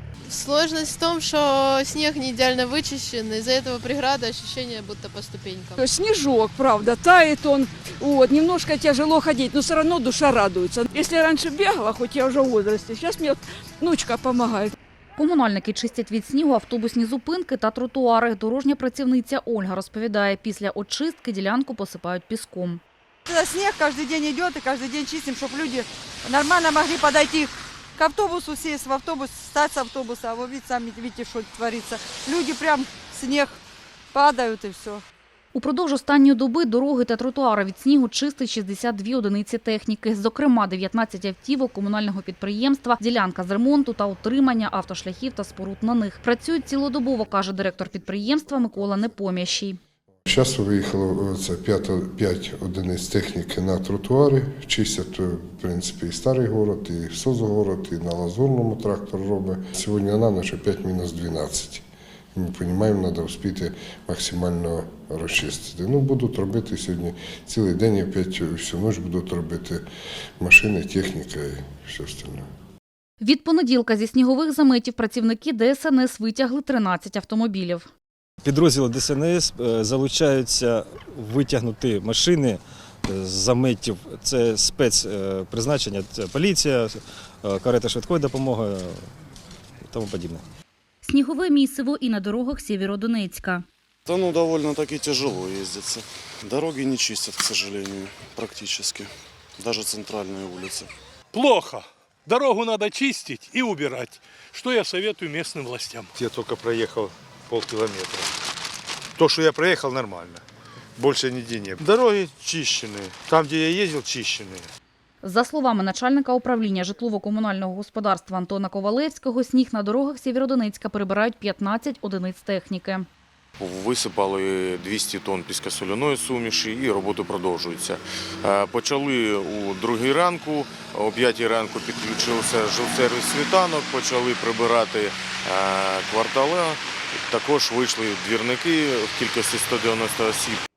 Сложность в том, что снег не идеально вычищен, из-за этого преграда ощущение будто по ступенькам. Снежок, правда, тает он. Вот, немножко тяжело ходить, но все равно душа радуется. Если раньше бегала, хоть я уже в возрасте, сейчас мне вот внучка помогает. Комунальники чистять від снігу автобусні зупинки та тротуари. Дорожня працівниця Ольга розповідає, після очистки ділянку посипають піском. Правда, снег каждый день идет и каждый день чистим, чтобы люди нормально могли подойти к автобусу, сесть в автобус, встать с автобуса. А вы ведь сами видите, что творится. Люди прям снег падают и все. Упродовж останньої доби дороги та тротуари від снігу чистить 62 одиниці техніки, зокрема 19 автівок комунального підприємства, ділянка з ремонту та утримання автошляхів та споруд на них. Працюють цілодобово, каже директор підприємства Микола Непомящий. Зараз виїхало е, це 5, 5 одиниць техніки на тротуари, чистять, в принципі, і старий город, і Созогород, і на Лазурному трактор робить. Сьогодні на ніч 5 мінус 12. Ми розуміємо, треба вспіти максимально розчистити. Ну, будуть робити сьогодні цілий день, і опять всю ніч будуть робити машини, техніка і все остальне. Від понеділка зі снігових заметів працівники ДСНС витягли 13 автомобілів. Підрозділи ДСНС е, залучаються витягнути машини е, з заметів. Це спецпризначення, е, це поліція, карета швидкої допомоги і тому подібне. Снігове місиво і на дорогах Сєвєродонецька. Та ну доволі таки тяжело їздиться. Дороги не чистять, к сожалению, практично, навіть центральної вулиці. Плохо. Дорогу треба чистити і убирати, що я советую місцевим властям. Я тільки проїхав полкилометра. То, что я проехал, нормально. Больше нигде нет. Дороги чищенные. Там, где я ездил, чищенные. За словами начальника управління житлово-комунального господарства Антона Ковалевського, сніг на дорогах Сєвєродонецька прибирають 15 одиниць техніки. Висипали 200 тонн піскосоляної суміші і роботи продовжуються. Е, Почали у другій ранку, о 5 ранку підключився жилсервіс світанок, почали прибирати е, квартали. Також вийшли двірники в кількості 190 осіб.